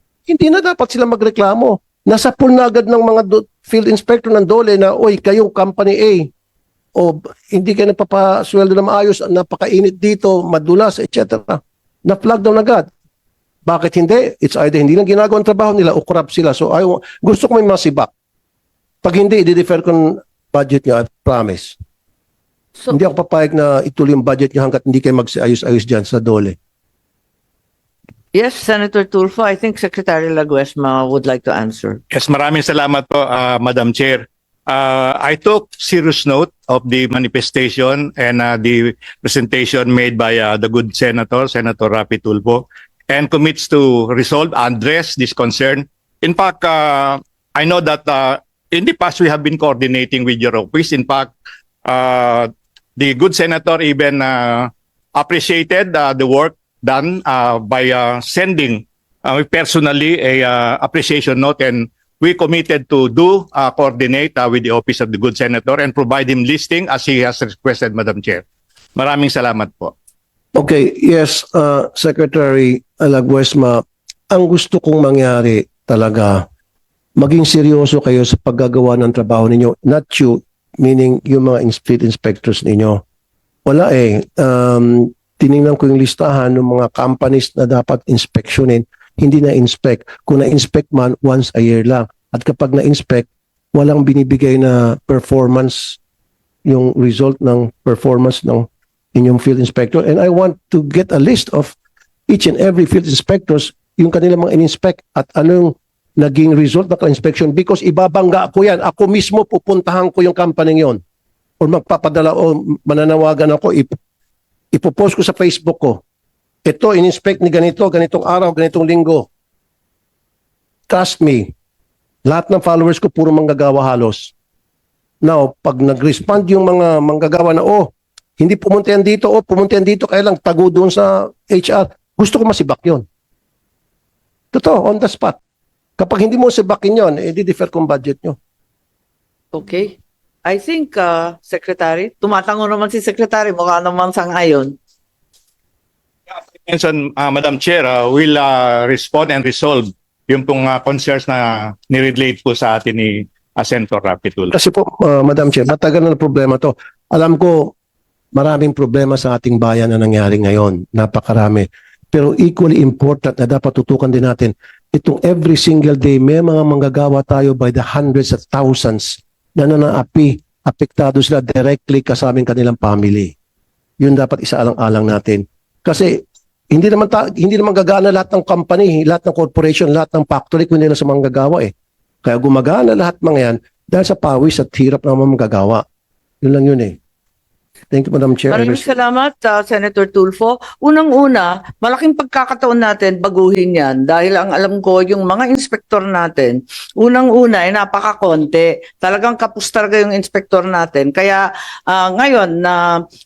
hindi na dapat sila magreklamo. Nasa pool na agad ng mga field inspector ng dole na, oy, kayong company A, o hindi kayo nagpapasweldo na maayos, napakainit dito, madulas, etc. Na-flag down agad. Bakit hindi? It's either hindi lang ginagawa ang trabaho nila o corrupt sila. So I, gusto ko may masibak. Pag hindi, i-defer ko ng budget niya, I promise. So, hindi ako papayag na ituloy yung budget niyo hanggat hindi kayo mag-ayos-ayos dyan sa dole. yes, Senator Tulfo, I think Secretary Laguesma would like to answer. Yes, maraming salamat po, uh, Madam Chair. Uh, I took serious note of the manifestation and uh, the presentation made by uh, the good Senator, Senator Rapi Tulfo, and commits to resolve, address this concern. In fact, uh, I know that uh, in the past we have been coordinating with your office. In fact, uh, the good Senator even uh, appreciated uh, the work done uh, by uh, sending uh, personally a uh, appreciation note and we committed to do uh, coordinate uh, with the office of the good senator and provide him listing as he has requested madam chair maraming salamat po Okay, yes, uh, Secretary Alaguesma, ang gusto kong mangyari talaga, maging seryoso kayo sa paggagawa ng trabaho ninyo. Not you, meaning yung mga field inspectors ninyo. Wala eh. Um, tiningnan ko yung listahan ng mga companies na dapat inspeksyonin, hindi na-inspect. Kung na-inspect man, once a year lang. At kapag na-inspect, walang binibigay na performance, yung result ng performance ng inyong field inspector. And I want to get a list of each and every field inspectors, yung kanilang mga in-inspect at anong naging result ng inspection because ibabangga ko yan. Ako mismo pupuntahan ko yung company yon or magpapadala o mananawagan ako, ip, ipopost ko sa Facebook ko. Ito, in-inspect ni ganito, ganitong araw, ganitong linggo. Trust me, lahat ng followers ko puro manggagawa halos. Now, pag nag-respond yung mga manggagawa na, oh, hindi pumunta yan dito, oh, pumunta yan dito, kaya lang tago doon sa HR. Gusto ko masibak yon. Totoo, on the spot. Kapag hindi mo sibakin yon, eh, di-defer kong budget nyo. Okay. I think, uh, Secretary, tumatango naman si Secretary, mukha naman sang-ayon. Mention, uh, Madam Chair, uh, will uh, respond and resolve yung pong uh, concerns na nirelate po sa atin ni uh, Senator Rapitul. Kasi po, uh, Madam Chair, matagal na problema to. Alam ko, maraming problema sa ating bayan na nangyari ngayon. Napakarami. Pero equally important na dapat tutukan din natin, itong every single day, may mga manggagawa tayo by the hundreds of thousands na nanaapi, apektado sila directly kasaming kanilang family. Yun dapat isaalang-alang natin. Kasi hindi naman ta- hindi naman gagana lahat ng company, lahat ng corporation, lahat ng factory hindi lang sa manggagawa eh. Kaya gumagana lahat mga yan dahil sa pawis at hirap ng mga manggagawa. Yun lang yun eh. Thank you, Madam Chair. Maraming salamat, uh, Senator Tulfo. Unang-una, malaking pagkakataon natin baguhin yan dahil ang alam ko, yung mga inspektor natin, unang-una ay napakakonti. Talagang kapus talaga yung inspektor natin. Kaya ah, ngayon, na